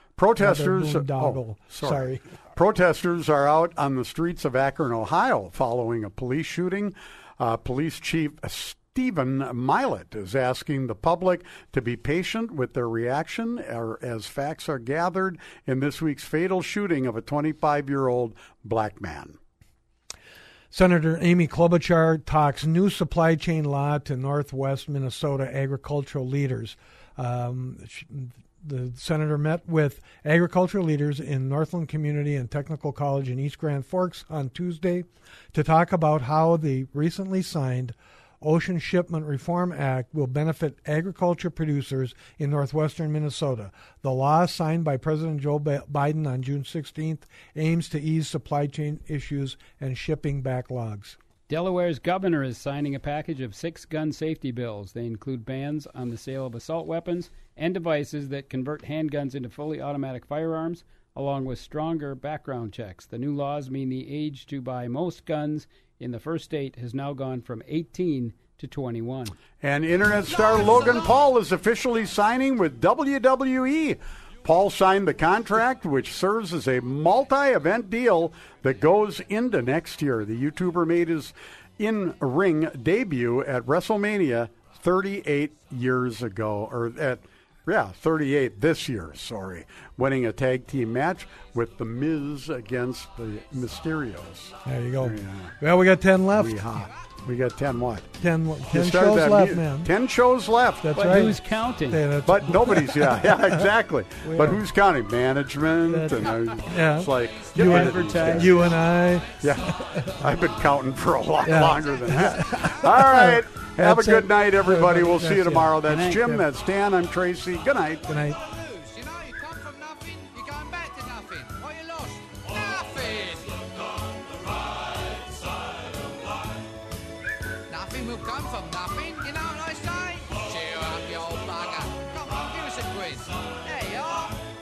Protesters. Another boondoggle. Oh, sorry. Sorry. Protesters are out on the streets of Akron, Ohio, following a police shooting. Uh, police Chief Stephen Milet is asking the public to be patient with their reaction or as facts are gathered in this week's fatal shooting of a 25 year old black man. Senator Amy Klobuchar talks new supply chain law to Northwest Minnesota agricultural leaders. Um, sh- the senator met with agricultural leaders in Northland Community and Technical College in East Grand Forks on Tuesday to talk about how the recently signed Ocean Shipment Reform Act will benefit agriculture producers in northwestern Minnesota. The law signed by President Joe Bi- Biden on June 16th aims to ease supply chain issues and shipping backlogs. Delaware's governor is signing a package of six gun safety bills. They include bans on the sale of assault weapons and devices that convert handguns into fully automatic firearms, along with stronger background checks. The new laws mean the age to buy most guns in the first state has now gone from 18 to 21. And internet star Logan Paul is officially signing with WWE. Paul signed the contract, which serves as a multi event deal that goes into next year. The YouTuber made his in ring debut at WrestleMania 38 years ago, or at, yeah, 38 this year, sorry, winning a tag team match with The Miz against The Mysterios. There you go. Well, we got 10 left. We, hot. we got 10 what? 10, You 10 started shows that left, mu- man. 10 shows left. That's But right. who's counting? Yeah, that's- But nobody's, yeah, yeah, exactly. But are- who's counting? Management and uh, Yeah. it's like get you, rid of these and, guys. you and I. Yeah, I've been counting for a lot Yeah. longer than that. All right, have a That's good it. night, everybody. We'll Everybody, see you yes, yeah. tomorrow. Good That's night, Jim. Jim. That's Dan. I'm Tracy. Good night. Good night. lose. You know, you come from nothing, you're going back to nothing. What you lost? Nothing! Nothing will come from nothing, you know what I say? Cheer up, you old bugger. Come on, give us a quiz. There you are.